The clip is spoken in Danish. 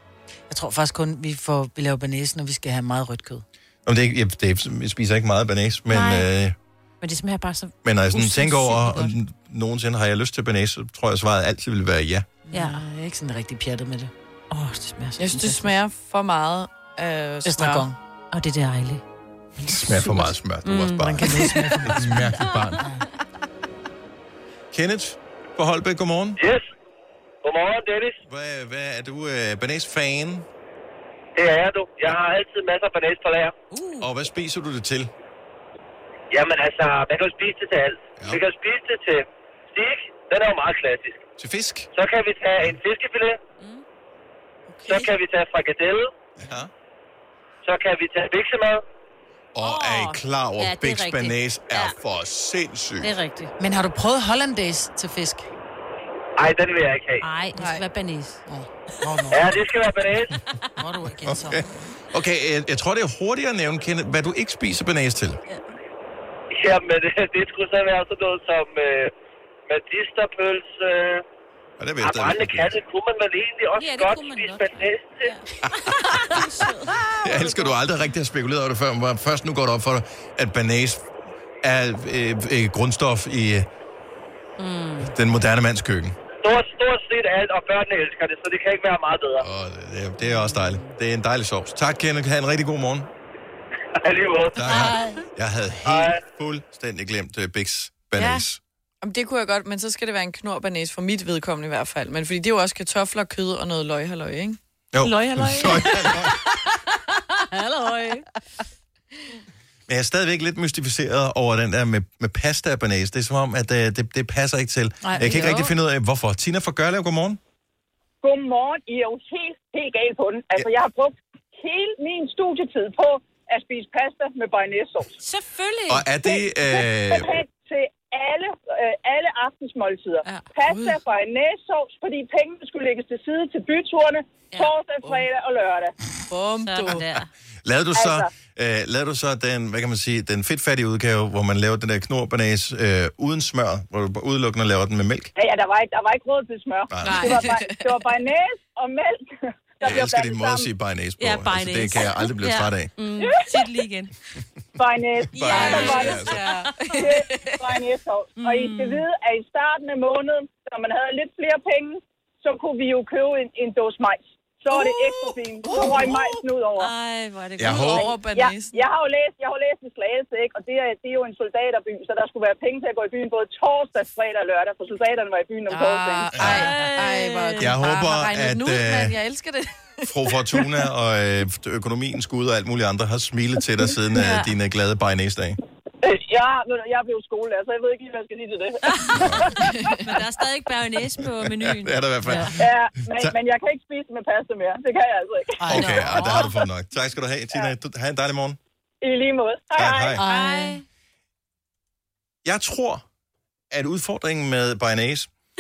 Jeg tror faktisk kun, vi, får, vi laver banæs, når vi skal have meget rødt kød. Om det, er ikke- jeg, det, er- jeg spiser ikke meget banæs, men, Nej. øh, Men det smager bare så... men når jeg sådan Usandsynligt tænker over, om godt. nogensinde har jeg lyst til banæs, så tror jeg, svaret altid vil være ja. Ja. Jeg er ikke sådan rigtig pjattet med det. Åh, oh, det smager så Jeg synes, det smager for meget af øh, Estragon. smør. Og det er dejligt. Mm, Det smager for meget smør. Du er også barn. Mm, kan lide smør. Et mærkeligt barn. Kenneth fra Holbæk, godmorgen. Yes. Godmorgen, Dennis. Hvad, hvad er du øh, banæs-fan? Det er jeg, du. Jeg har altid masser af banæs på lager. Uh. Og hvad spiser du det til? Jamen altså, man kan jo spise det til alt. Ja. Vi kan jo spise det til stik. Den er jo meget klassisk. Til fisk? Så kan vi tage en fiskefilet. Mm. Okay. Så kan vi tage frikadelle. Ja. Så kan vi tage biksemad. Og oh. er I klar over, Ja, det ja, er Bix rigtigt. banæs er for sindssygt? Det er rigtigt. Men har du prøvet hollandaise til fisk? Ej, den vil jeg ikke have. Nej, det skal være banæs. Ja, det skal være banæs. Hvor du ikke Okay, okay jeg, jeg tror, det er hurtigere at nævne, Kenneth, hvad du ikke spiser banæs til. Jamen, det, det skulle så være sådan noget som øh, medisterpølse. Øh, og det ved jeg brændende katte kunne man vel egentlig også ja, godt spise banæs til. Jeg elsker, du aldrig rigtig har spekuleret over det før, men først nu går det op for dig, at banæs er øh, øh, grundstof i øh, Mm. den moderne mands køkken. Stort, stort set alt, og børnene elsker det, så det kan ikke være meget bedre. Og Det, er- det er også dejligt. Det er en dejlig sovs. Tak, Kenneth. Ha' en rigtig god morgen. Alligevel. Tak, hej. Jeg havde helt fuldstændig glemt uh, Bix banæs. Jamen, det kunne jeg godt, men så skal det være en knorbanæs for mit vedkommende i hvert fald. Men fordi det er jo også kartofler, kød og noget løg, halløj, ikke? Jo. Løg, halløj. Løg, halløj. halløj. Men Men jeg er stadigvæk lidt mystificeret over den der med, med pasta banase. Det er som om, at øh, det, det passer ikke til. Nej, Nej, jeg kan ikke jo. rigtig finde ud af, hvorfor. Tina fra Gørlev, godmorgen. Godmorgen. I er jo helt, helt galt på den. Altså, jeg har brugt hele min studietid på at spise pasta med bearnaisesauce. Selvfølgelig. Og er det... Øh, til alle, øh, alle aftensmåltider. Ja. Pasta, bearnaisesauce, fordi pengene skulle lægges til side til byturene ja. torsdag, fredag og lørdag. Bum, du. lavede, du så, Altså. øh, lavede du så den, hvad kan man sige, den fedtfattige udgave, hvor man laver den der knorbanase øh, uden smør, hvor du udelukkende laver den med mælk? Ja, ja, der var ikke, der var ikke råd til smør. Nej. Det var, bare- det var bearnaise og mælk. Der Jeg blev elsker din blandet måde at sammen. sige bearnaise på. Altså, det kan jeg aldrig blive træt af. Mm, sig det lige igen. Bearnaise. Ja, der var det. altså. Bearnaise mm. Og I skal vide, at i starten af måneden, når man havde lidt flere penge, så kunne vi jo købe en, en dåse majs. Så var Uh! det ekstra fint. Så røg majsen ud over. Ej, hvor er det Jeg godt. håber- Ud over jeg, jeg, har jo læst, jeg har jo læst i Slagelse, ikke? og det er, det er jo en soldaterby, så der skulle være penge til at gå i byen både torsdag, fredag og lørdag, for soldaterne var i byen om torsdagen. Ej, ej, hvor Jeg håber, har regnet den at, Ud, øh, mand. Jeg elsker det. Fru Fortuna og øh, økonomien skud og alt muligt andre har smilet til dig siden ja. Ja. øh, dine glade bearnaise-dage. Øh, Jeg, ved du, jeg blev skolelærer, så jeg ved ikke lige, hvad jeg skal sige til det. Men der er stadig ikke bærnæs på menuen. Det er der i hvert fald. Ja, men, Tak. men jeg kan ikke spise med pasta mere. Det kan jeg altså ikke. Okay, ja, der har du fået nok. Tak skal du have, Tina. Du- Ha' en dejlig morgen. I lige måde. Tak, hej. Jeg tror, at udfordringen med bearnaise